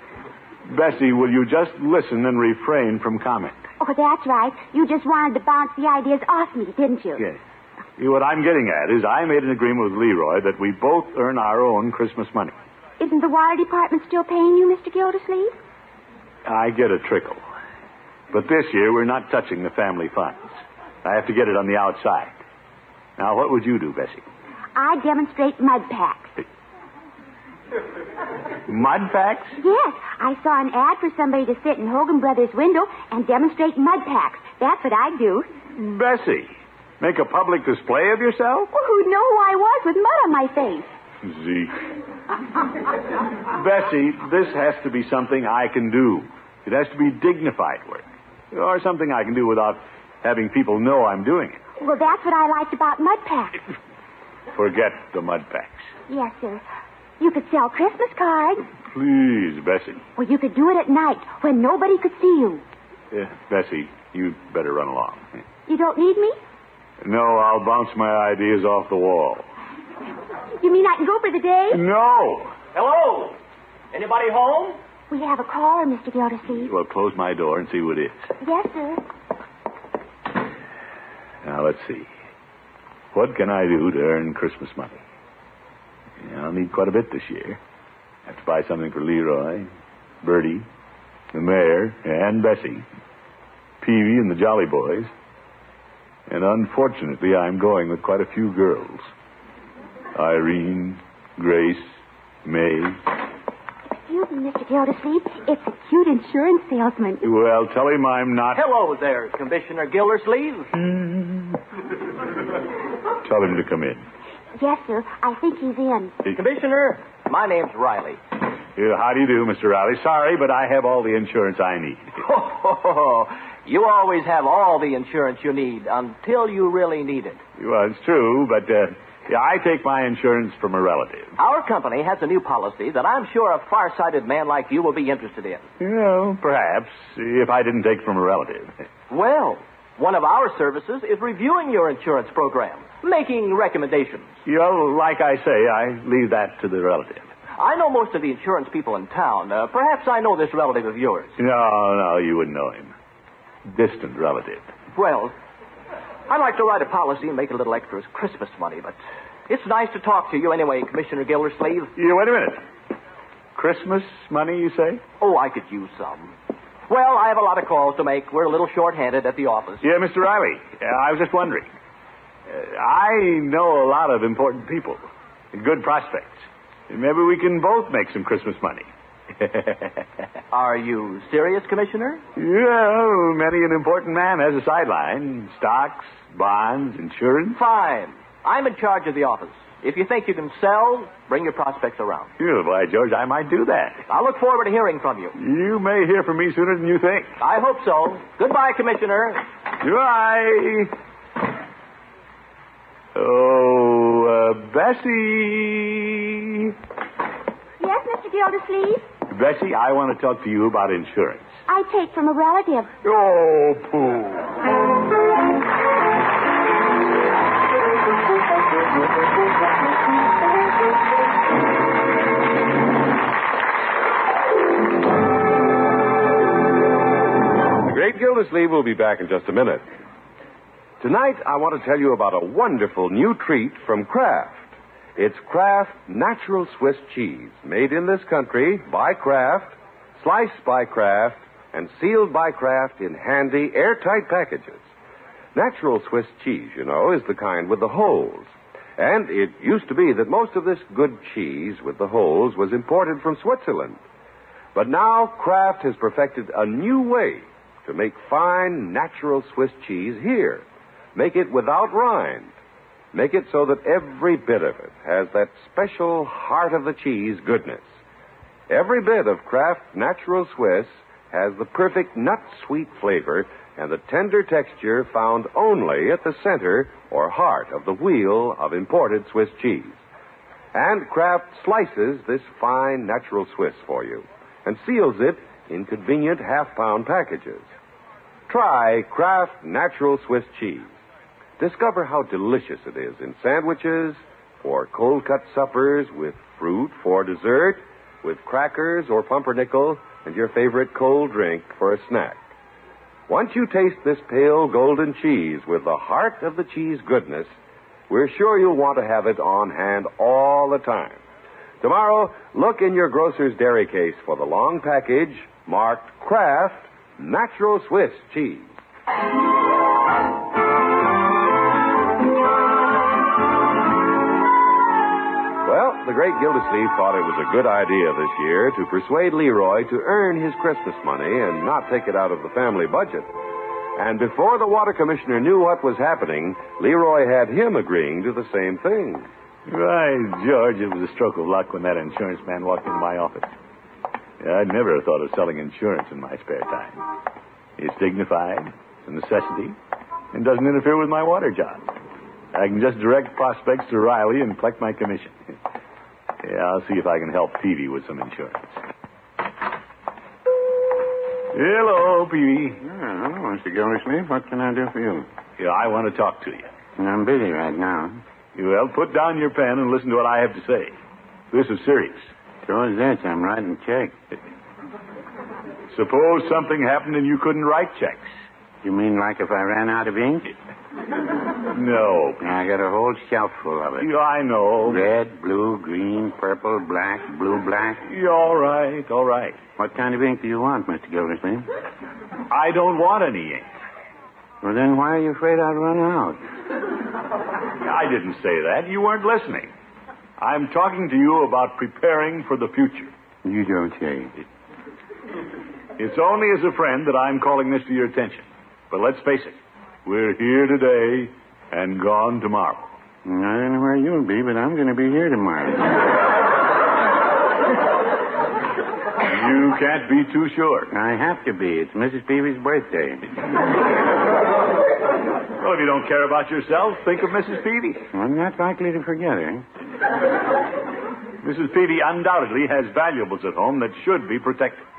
Bessie, will you just listen and refrain from comment? Oh, that's right. You just wanted to bounce the ideas off me, didn't you? Yes. What I'm getting at is I made an agreement with Leroy that we both earn our own Christmas money. Isn't the water department still paying you, Mr. Gildersleeve? I get a trickle. But this year, we're not touching the family funds. I have to get it on the outside. Now, what would you do, Bessie? I demonstrate mud packs. Mud packs? Yes, I saw an ad for somebody to sit in Hogan Brothers' window and demonstrate mud packs. That's what I do. Bessie, make a public display of yourself? Well, who'd know who I was with mud on my face? Zeke. Bessie, this has to be something I can do. It has to be dignified work. Or something I can do without having people know I'm doing it. Well, that's what I liked about mud packs. Forget the mud packs. Yes, sir. You could sell Christmas cards, Please, Bessie. or you could do it at night when nobody could see you. Uh, Bessie, you'd better run along. You don't need me? No, I'll bounce my ideas off the wall. You mean I can go for the day? No! Hello? Anybody home? We have a caller, Mr. Gildersleeve. Well, close my door and see who it is. Yes, sir. Now, let's see. What can I do to earn Christmas money? Yeah, I'll need quite a bit this year. I have to buy something for Leroy, Bertie, the mayor, and Bessie, Peavy, and the Jolly Boys. And unfortunately, I'm going with quite a few girls Irene, Grace, May. Excuse me, Mr. Gildersleeve. It's a cute insurance salesman. Well, tell him I'm not. Hello there, Commissioner Gildersleeve. Tell him to come in. Yes, sir. I think he's in. Commissioner, my name's Riley. Yeah, how do you do, Mr. Riley? Sorry, but I have all the insurance I need. you always have all the insurance you need until you really need it. Well, it's true, but uh, yeah, I take my insurance from a relative. Our company has a new policy that I'm sure a far-sighted man like you will be interested in. You know, perhaps, if I didn't take from a relative. Well, one of our services is reviewing your insurance program, making recommendations. You know, like I say, I leave that to the relative. I know most of the insurance people in town. Uh, perhaps I know this relative of yours. No, no, you wouldn't know him. Distant relative. Well, I'd like to write a policy and make a little extra as Christmas money, but it's nice to talk to you anyway, Commissioner Gildersleeve. Yeah, wait a minute. Christmas money, you say? Oh, I could use some. Well, I have a lot of calls to make. We're a little short-handed at the office. Yeah, Mr. Riley, uh, I was just wondering. Uh, I know a lot of important people, good prospects. Maybe we can both make some Christmas money. Are you serious, Commissioner? Yeah, many an important man has a sideline stocks, bonds, insurance. Fine. I'm in charge of the office. If you think you can sell, bring your prospects around. Yeah, why, George, I might do that. I look forward to hearing from you. You may hear from me sooner than you think. I hope so. Goodbye, Commissioner. Goodbye. Oh, uh, Bessie. Yes, Mr. Gildersleeve. Bessie, I want to talk to you about insurance. I take from a relative. Oh, pooh. The Great Gildersleeve will be back in just a minute. Tonight, I want to tell you about a wonderful new treat from Kraft. It's Kraft Natural Swiss Cheese, made in this country by Kraft, sliced by Kraft, and sealed by Kraft in handy, airtight packages. Natural Swiss cheese, you know, is the kind with the holes. And it used to be that most of this good cheese with the holes was imported from Switzerland. But now Kraft has perfected a new way to make fine natural Swiss cheese here. Make it without rind. Make it so that every bit of it has that special heart of the cheese goodness. Every bit of Kraft Natural Swiss has the perfect nut sweet flavor and the tender texture found only at the center or heart of the wheel of imported Swiss cheese. And Kraft slices this fine natural Swiss for you and seals it in convenient half pound packages. Try Kraft Natural Swiss cheese. Discover how delicious it is in sandwiches, for cold cut suppers, with fruit, for dessert, with crackers or pumpernickel, and your favorite cold drink for a snack. Once you taste this pale golden cheese with the heart of the cheese goodness, we're sure you'll want to have it on hand all the time. Tomorrow, look in your grocer's dairy case for the long package marked Kraft Natural Swiss Cheese. Well, the great Gildersleeve thought it was a good idea this year to persuade Leroy to earn his Christmas money and not take it out of the family budget. And before the water commissioner knew what was happening, Leroy had him agreeing to the same thing. Right, George, it was a stroke of luck when that insurance man walked into my office. Yeah, I'd never have thought of selling insurance in my spare time. It's dignified, it's a necessity, and doesn't interfere with my water job. I can just direct prospects to Riley and collect my commission. Yeah, I'll see if I can help Peavy with some insurance. Hello, Peavy. Yeah, hello, Mr. Gildersleeve. What can I do for you? Yeah, I want to talk to you. I'm busy right now. Well, put down your pen and listen to what I have to say. This is serious. Sure as this, I'm writing checks. Suppose something happened and you couldn't write checks. You mean like if I ran out of ink? No. I got a whole shelf full of it. You- I know. Red, blue, green, purple, black, blue, black. You're All right, all right. What kind of ink do you want, Mr. Gildersleeve? I don't want any ink. Well, then why are you afraid I'd run out? I didn't say that. You weren't listening. I'm talking to you about preparing for the future. You don't say. It's only as a friend that I'm calling this to your attention. But let's face it, we're here today and gone tomorrow. I don't know where you'll be, but I'm going to be here tomorrow. You can't be too sure. I have to be. It's Mrs. Peavy's birthday. Well, if you don't care about yourself, think of Mrs. Peavy. I'm not likely to forget her. Mrs. Peavy undoubtedly has valuables at home that should be protected.